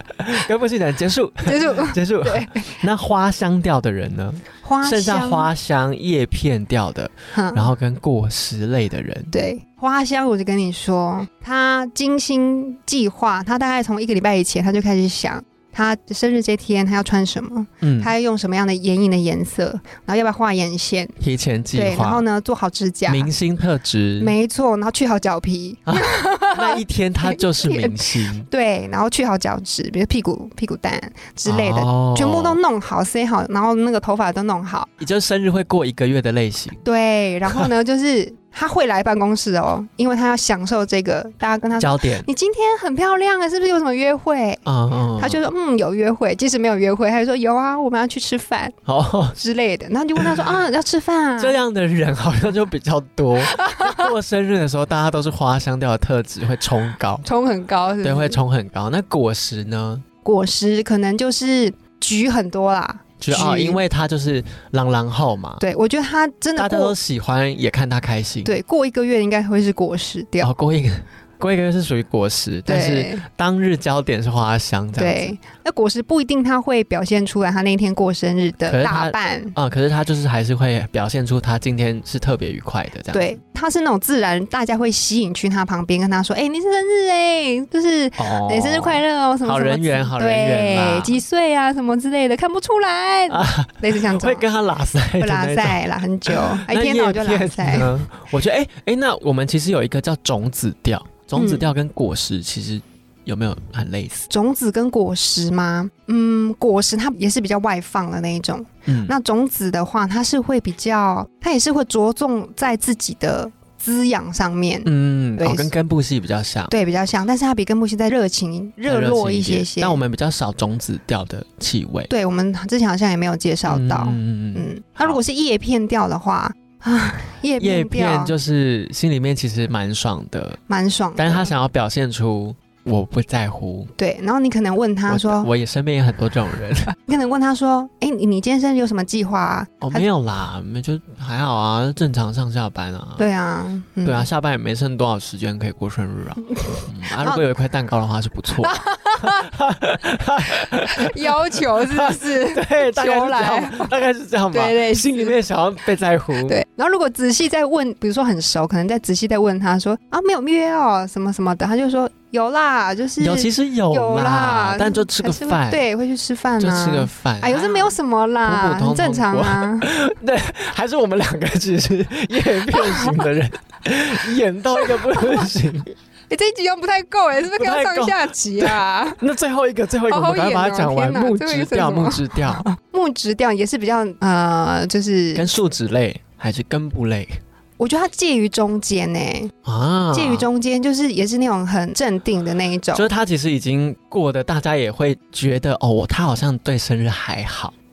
跟布系的人结束， 就是结束。对那花香调的人呢？花香，嗯剩下花香、叶片调的，哼然后跟果实类的人，对花香，我就跟你说，他精心计划，他大概从一个礼拜以前他就开始想。他生日这天，他要穿什么？嗯，他要用什么样的眼影的颜色？然后要不要画眼线？提前计对，然划后，呢，做好指甲，明星特质，没错，然后去好脚皮，那一天他就是明星对，然后去好脚趾，比如屁股、屁股蛋之类的，哦全部都弄好、塞好，然后那个头发都弄好。也就是生日会过一个月的类型，对，然后呢，就是他会来办公室哦，因为他要享受这个。大家跟他说焦点：“。你今天很漂亮啊，是不是有什么约会？”嗯嗯，他就说：“嗯，有约会。”即使没有约会，他就说：“有啊，我们要去吃饭哦，之类的。”然后你就问他说：“啊，要吃饭啊 这样的人好像就比较 多。过生日的时候，大家都是花香调的特质会冲高？”，冲很高是不是，对，会冲很高。那果实呢？果实可能就是橘很多啦。就是哦，橘因为他就是朗朗号嘛，对，我觉得他真的大家都过喜欢，也看他开心。，对过一个月应该会是果实掉。哦，过一个过一个月是属于果实，但是对当日焦点是花香这样子。对，那果实不一定他会表现出来，他那天过生日可的是他打扮，啊、可是他就是还是会表现出他今天是特别愉快的这样。，对，他是那种自然，大家会吸引去他旁边，跟他说：“哎、你生日哎、就是。”哦哎、生日快乐哦！什么好什么人缘之好人缘啦对，几岁啊，什么之类的，看不出来， 啊类似像这会种，跟他拉塞的会那拉种。塞拉很久，哎一 那天到晚就拉叶片塞。呢 我觉得，哎、哎、那我们其实有一个叫种子调，种嗯子调跟果实其实有没有很类似？种子跟果实吗？嗯，果实它也是比较外放的那一种，嗯，那种子的话，它是会比较，它也是会着重在自己的滋养上面，嗯，对哦，跟根部系比较像，对，比较像，但是它比根部系再热情、热络情一点些些。但我们比较少种子调的气味，对我们之前好像也没有介绍到，嗯嗯嗯嗯。那如果是叶片调的话啊，叶叶片调片就是心里面其实蛮爽的，蛮爽的，但是他想要表现出我不在乎。对，然后你可能问他我说，我也身边也很多这种人，你可能问他说，哎、你你今天生日有什么计划啊？哦，他没有啦，没就还好啊，正常上下班啊。对啊，嗯、对啊，，下班也没剩多少时间可以过生日 啊。嗯啊，如果有一块蛋糕的话是不错。要求是不 是？ 对，大概求是这来样，大概是这样吧。对类似心里面想要被在乎。，对，然后如果仔细再问，比如说很熟，可能再仔细再问他说啊没有约哦什么什么的，他就说有啦，就是有其实有有啦但就吃个还是会饭，，对，会去吃饭啊，就吃个饭。哎呦这没有什么啦，普普通通很正常 啊，啊还是我们两个只是演变型的 人，演到一个不行。哎这一集用不太够哎，是不是不太要够上下集 啊？那最后一个，最后一个，好我好们赶快把它演哦讲完。天哪木最后一质个是调，什么木质调，木质调也是比较呃，就是跟树脂类还是根部类我觉得它介于中间呢、啊？介于，中间就是也是那种很镇定的那一种就，是他其实已经过的，大家也会觉得哦，他好像对生日还好，